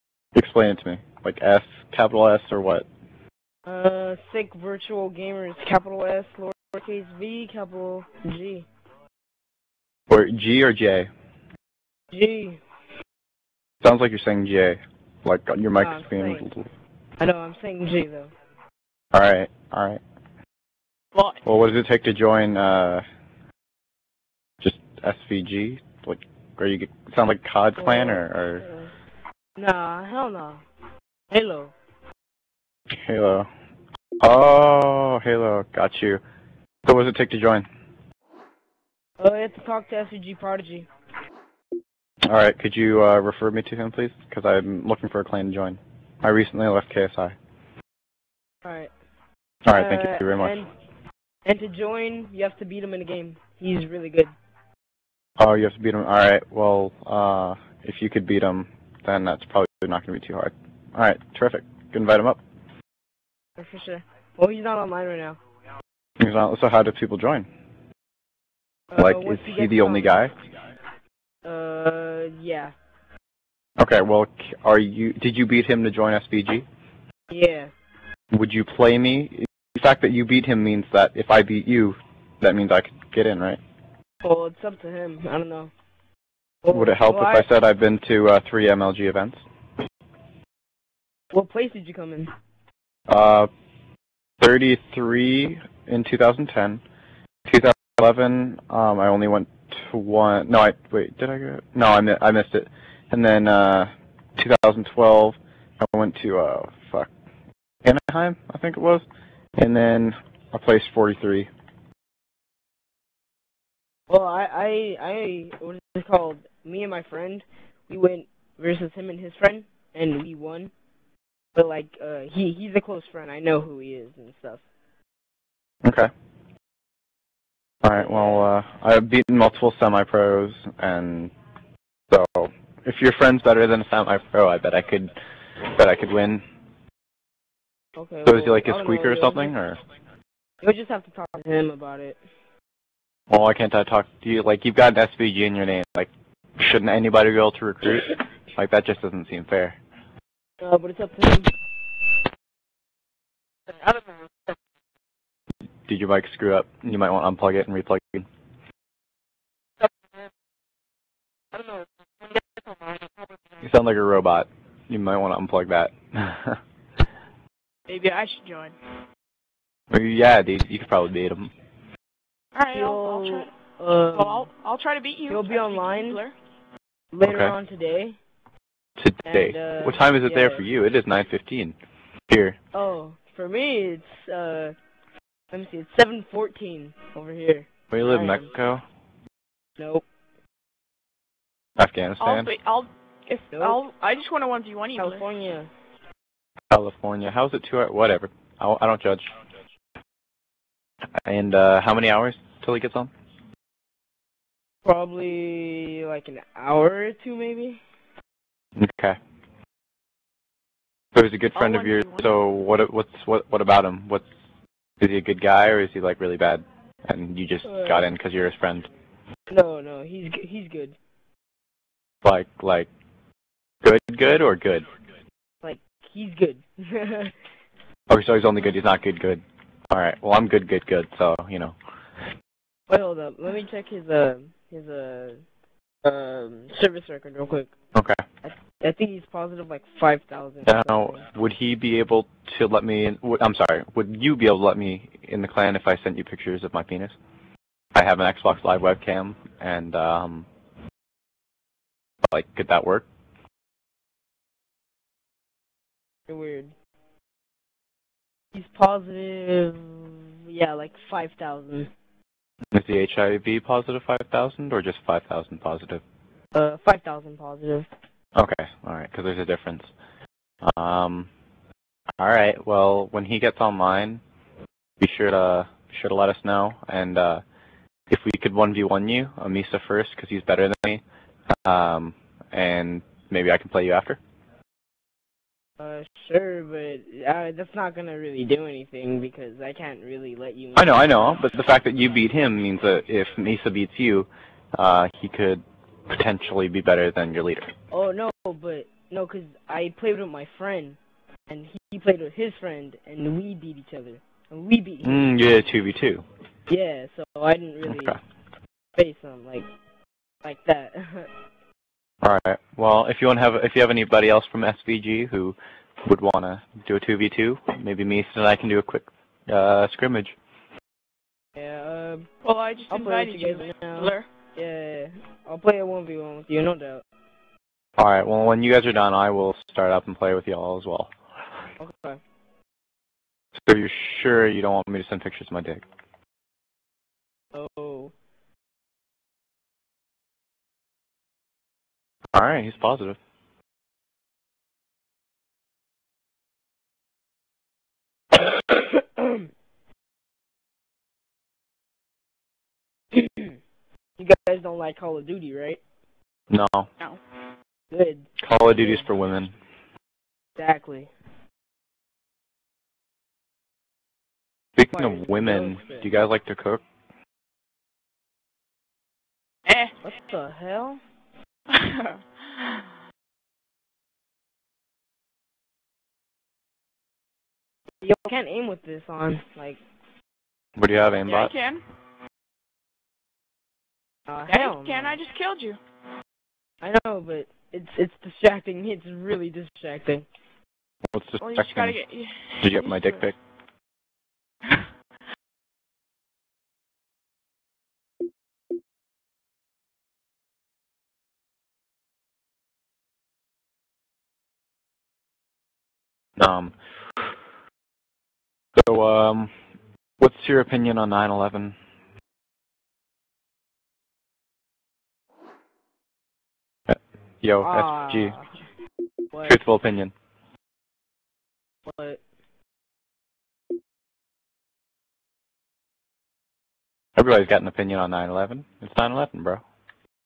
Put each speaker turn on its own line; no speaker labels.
Explain it to me. Like S, capital S, or what?
Uh, Sick Virtual Gamers, capital S, lowercase v, capital G.
Or G or J?
G.
Sounds like you're saying J. Like your mic
No,
is
I'm
being.
saying- I know, I'm saying G though.
All right, all right.
Well,
Well, what does it take to join? Uh, just SVG? Like, are you sound like COD clan or, or
Uh, nah, hell no. Halo.
Halo? Oh, Halo. Got you. So, what does it take to join?
Uh, you have to talk to SVG Prodigy.
All right, could you uh, refer me to him, please? Because I'm looking for a clan to join. I recently left KSI.
Alright.
All right, thank you
Uh,
very much.
And, and to join, you have to beat him in a game. He's really good.
Oh, you have to beat him. All right. Well, uh, if you could beat him, then that's probably not going to be too hard. All right. Terrific. Can invite him up.
For sure. Well, he's not online right now.
He's not- So how do people join?
Uh,
like, is
he
he the only guy?
Uh, yeah.
Okay. Well, are you? Did you beat him to join SVG?
Yeah.
Would you play me? The fact that you beat him means that if I beat you, that means I could get in, right?
Well, it's up to him. I don't know.
Would it help
well,
if I said I've been to uh, three MLG events?
What place did you come in?
Uh, 33 in 2010. 2011, um, I only went to one. No, I wait. Did I go? No, I mi- I missed it. And then uh, 2012, I went to uh, fuck Anaheim, I think it was. And then I placed 43.
Well, I, I, I, what is it called? Me and my friend, we went versus him and his friend, and we won. But like, uh, he, he's a close friend. I know who he is and stuff.
Okay. All right. Well, uh, I've beaten multiple semi-pros, and so if your friend's better than a semi-pro, I bet I could, bet I could win.
Okay.
So is he like a squeaker
know,
or something,
just-
or?
You'll just have to talk to him about it.
Well, why can't I talk to you? Like, you've got an SVG in your name. Like, shouldn't anybody be able to recruit? Like, that just doesn't seem fair.
Uh, but it's up to him.
I don't know.
Did your mic screw up? You might want to unplug it and replug it.
I don't know. You get online, I'll probably be
You sound like a robot. You might want to unplug that.
Maybe I should join.
Yeah, dude, you could probably beat him.
All right, I'll, I'll try.
um,
Well, I'll I'll try to beat you.
You'll be
Try to beat you,
online. Later
Okay.
on today.
Today.
And, uh,
what time is it there for you? It is 9.15. Here.
Oh, for me, it's uh, let me see, it's seven fourteen over here.
Where you live,
I am.
Mexico?
Nope.
I'll
Afghanistan?
I'll if
Nope.
I'll I just want to one v one you.
California.
California. How's it two hours? Whatever. I, I don't judge. And uh, how many hours till he gets on?
Probably like an hour or two, maybe.
Okay. So he's a good
I'll
friend of yours. So what? What's what? What about him? What's is he a good guy or is he like really bad? And you just
Uh,
got in because you're his friend.
No, no, he's he's good.
Like like good good or good?
Like he's good.
Oh, so he's only good. He's not good good. All right. Well, I'm good good good. So you know.
Wait, hold up. Let me check his uh his uh um service record real quick.
Okay.
I I think he's positive like five thousand.
Now, would he be able to let me in? w- I'm sorry. Would you be able to let me in the clan if I sent you pictures of my penis? I have an Xbox Live webcam, and um, like, could that work?
Weird. He's positive. Yeah, like five thousand.
Is the HIV positive 5,000 or just 5,000 positive?
Uh, five thousand positive.
Okay, all right, because there's a difference. Um, all right. Well, when he gets online, be sure to be sure to let us know, and uh, if we could one v one you, Amisa first, because he's better than me, um, and maybe I can play you after.
Uh, sure, but uh, that's not gonna really do anything because I can't really let you.
I know, I know, but the fact that you beat him means that if Misa beats you, uh, he could potentially be better than your leader.
Oh no, but no, cause I played with my friend, and he played with his friend, and we beat each other. And we beat him.
Mm, yeah, two v two.
Yeah, so I didn't really
Okay.
face him like like that.
All right. Well, if you want to have, if you have anybody else from SVG who would want to do a two v two, maybe me and I can do a quick uh, scrimmage.
yeah, uh,
Well, I just
I'll play with
invited
you
you,
now. Yeah, I'll play a one v one with you, no doubt.
All right. Well, when you guys are done, I will start up and play with y'all as well.
Okay.
So you're sure you don't want me to send pictures of my dick?
Oh.
All right. He's positive.
you guys don't like Call of Duty, right?
No.
No.
Good.
Call of Duty's for women.
Exactly.
Speaking of women, do you guys like to cook?
Eh.
What the hell? You can't aim with this on. Like,
What do you have, aimbot?
yeah, I can.
uh,
Yeah,
hell
can.
no.
I just killed you.
I know, but it's it's distracting. It's really distracting.
What's the
Well, you just gotta
section?
get.
Did you get my dick pic? Um. So, um, what's your opinion on 9/11? Uh, Yo, SG,
Ah, what?
truthful opinion.
What?
Everybody's got an opinion on 9/11. It's 9/11, bro.